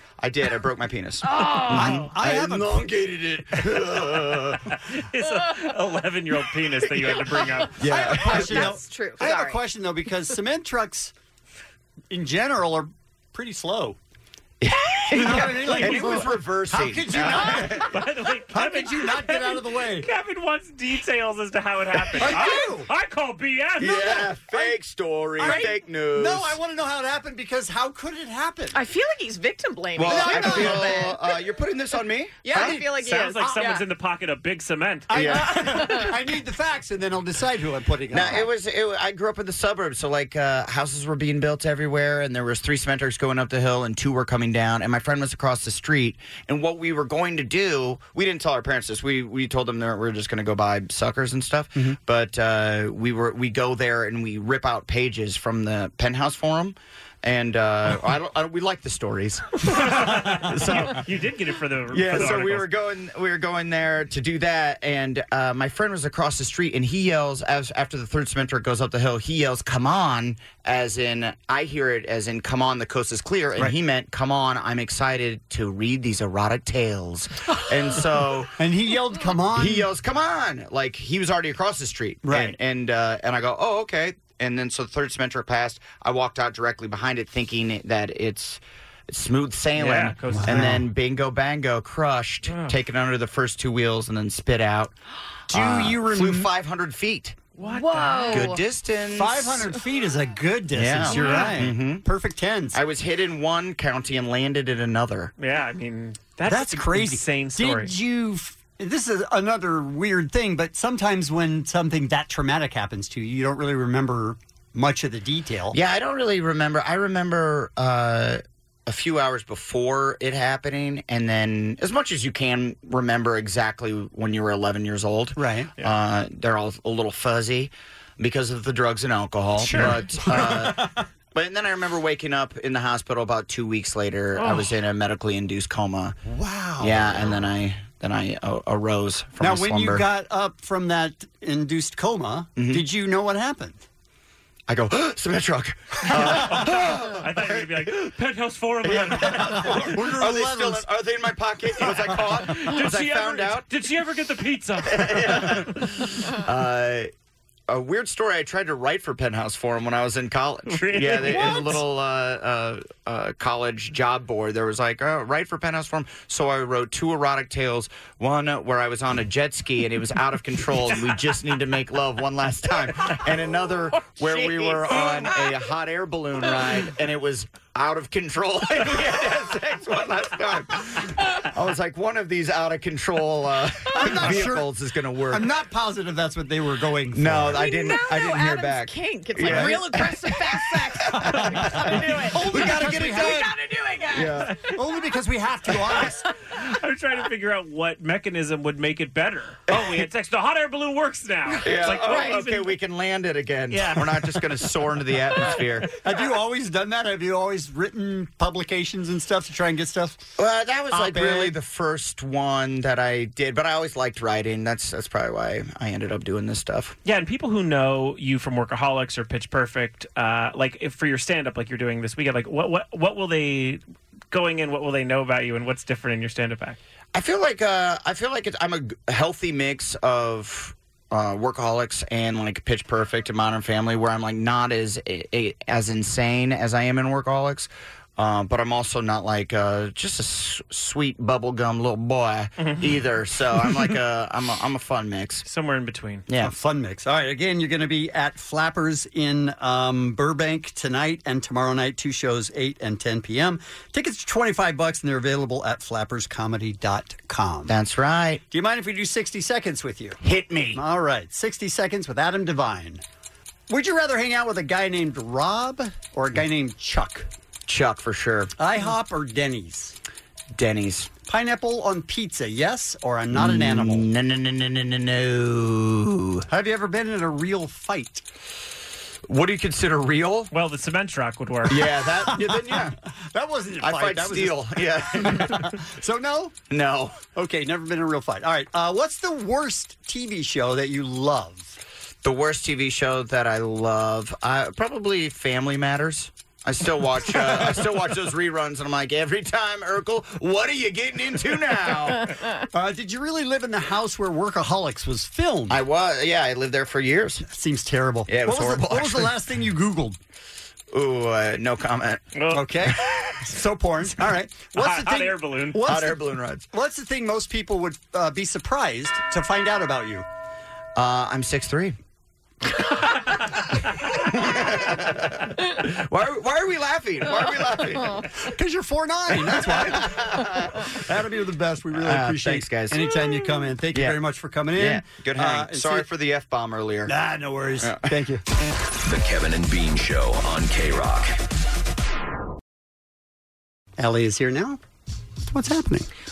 I did. I broke my Oh. penis. I- I have a- elongated it. it's an 11 year old penis that you had to bring up. I have a question, That's though. I have a question though because cement trucks, in general, are pretty slow. You know what I mean? Like, And it was reversing. How could you not? By the way, How could you not get out of the way? Kevin wants details as to how it happened. I do. I, call BS. Yeah, fake story, I- fake news. No, I want to know how it happened because how could it happen? I feel like he's victim blaming. Well, too, I a little feel bit. uh, you're putting this on me. Yeah, I feel like he Sounds is. like Uh, someone's yeah. in the pocket of big cement. I need the facts, and then I'll decide who I'm putting. Now on. it was. It, wa- I grew up in the suburbs, so like uh, houses were being built everywhere, and there was three cement trucks going up the hill, and two were coming down. And my friend was across the street, and what we were going to do, we didn't tell our parents this. We we told them that we are just going to go buy suckers and stuff. But uh, we were we go there and we rip out pages from the penthouse forum, and uh, I, don't, I don't. We like the stories. you, you did get it for the Yeah, for the so we articles. were going we were going there to do that, and uh, my friend was across the street, and he yells as after the third cement truck goes up the hill, he yells "Come on!" as in I hear it as in "Come on, the coast is clear," and he meant "Come on, I'm excited to read these erotic tales," and so and he yelled "Come on!" He yells "Come on!" like he was already across the street, right? And and, uh, and I go, "Oh, okay." And then so the third cement truck passed. I walked out directly behind it, thinking that it's. Smooth sailing, Yeah, coast is and clear. then bingo bango crushed, Wow. taken under the first two wheels and then spit out. Uh, Do you rem- flew 500 feet? What? Whoa. Good distance. 500 feet is a good distance. Yeah. You're Wow. right. Perfect tens. I was hit in one county and landed in another. Yeah, I mean that's, That's crazy. Insane story. Did you? F- this is another weird thing, but sometimes when something that traumatic happens to you, you don't really remember much of the detail. Yeah, I don't really remember. I remember uh, a few hours before it happening, and then as much as you can remember exactly when you were 11 years old. Right. Uh, they're all a little fuzzy because of the drugs and alcohol. Sure. But, uh, but and then I remember waking up in the hospital about two weeks later. I was in a medically induced coma. Oh. Wow. Yeah, and then I then I uh, arose from now, a when slumber. Mm-hmm. you got up from that induced coma, did you know what happened? I go, cement truck. I thought you were gonna be like penthouse forum. are they still? In, are they in my pocket? Was I caught? Was I found ever, out? Did she ever get the pizza? Uh, a weird story. I tried to write for Penthouse Forum when I was in college. Really? Yeah, they, in a What? little uh, uh, uh, college job board, there was like, oh, write for Penthouse Forum. So I wrote two erotic tales. One where I was on a jet ski and it was out of control, and we just need to make love one last time. And another Oh, where we were on a hot air balloon ride, and it was out of control. And we had to have sex one last time. I was like, one of these out of control uh, not sure- vehicles is going to work. I'm not positive that's what they were going for. No, I didn't. I Oh, didn't hear Adam's back. kink. It's like Yeah. real aggressive fast sex. I'm gonna do it. Only We because gotta get we it have- done. We gotta do it, guys. Yeah. Only because we have to, honest. I'm trying to figure out what mechanism would make it better. Oh, we had sex. The hot air balloon works now. Yeah. It's like, oh, oh, even- okay, we can land it again. Yeah. We're not just going to soar into the atmosphere. Have you always done that? Have you always written publications and stuff to try and get stuff? Well, that was like Op-ed. really the first one that I did, but I always liked writing. That's that's probably why I ended up doing this stuff. Yeah, and people who know you from Workaholics or Pitch Perfect, uh, like if for your stand up, like you're doing this weekend, like what what what will they going in? What will they know about you, and what's different in your stand up act? I feel like uh, I feel like it's, I'm a g- healthy mix of uh, workaholics and like Pitch Perfect and Modern Family, where I'm like not as i- i- as insane as I am in workaholics. Uh, but I'm also not like uh, just a s- sweet bubblegum little boy either. So I'm like a I'm a, I'm a fun mix. Somewhere in between. Yeah. A fun mix. All right. Again, you're going to be at Flappers in um, Burbank tonight and tomorrow night. Two shows, 8 and 10 p.m. Tickets are 25 bucks, and they're available at flapperscomedy.com. That's right. Do you mind if we do 60 seconds with you? Hit me. All right. 60 seconds with Adam Devine. Would you rather hang out with a guy named Rob or a guy named Chuck? Mm. Chuck for sure. IHOP or Denny's? Denny's. Pineapple on pizza, yes, or I'm not an animal? No, no, no, no, no, no, no. Have you ever been in a real fight? What do you consider real? Well, the cement truck would work. Yeah, that. Yeah, then yeah. That wasn't a I fight. fight that was steel. Yeah. so no. No. Okay. Never been in a real fight. All right. Uh, what's the worst TV show that you love? The worst TV show that I love, uh, probably Family Matters. I still watch. Uh, I still watch those reruns, and I'm like, every time, Urkel, what are you getting into now? uh, did you really live in the house where Workaholics was filmed? I was. Yeah, I lived there for years. seems terrible. Yeah, it what was was, horrible. the, what was the actually. last thing you Googled? Ooh, uh, no comment. Okay. so porn. All right. Hot- hot air balloon. what's Hot the- air balloon rides. What's the thing most people would uh, be surprised to find out about you? Uh, I'm six three. why, are- why are we laughing? Why are we laughing? Because you're four nine. That's why. Adam, you're the best. We really Uh, appreciate thanks, guys. Anytime you come in. Thank you Yeah. very much for coming in. Uh, Yeah, good hang. and Sorry see- for the f bomb earlier. Nah, no worries. Yeah. Thank you. The Kevin and Bean Show on K Rock. Ellie is here now. What's happening?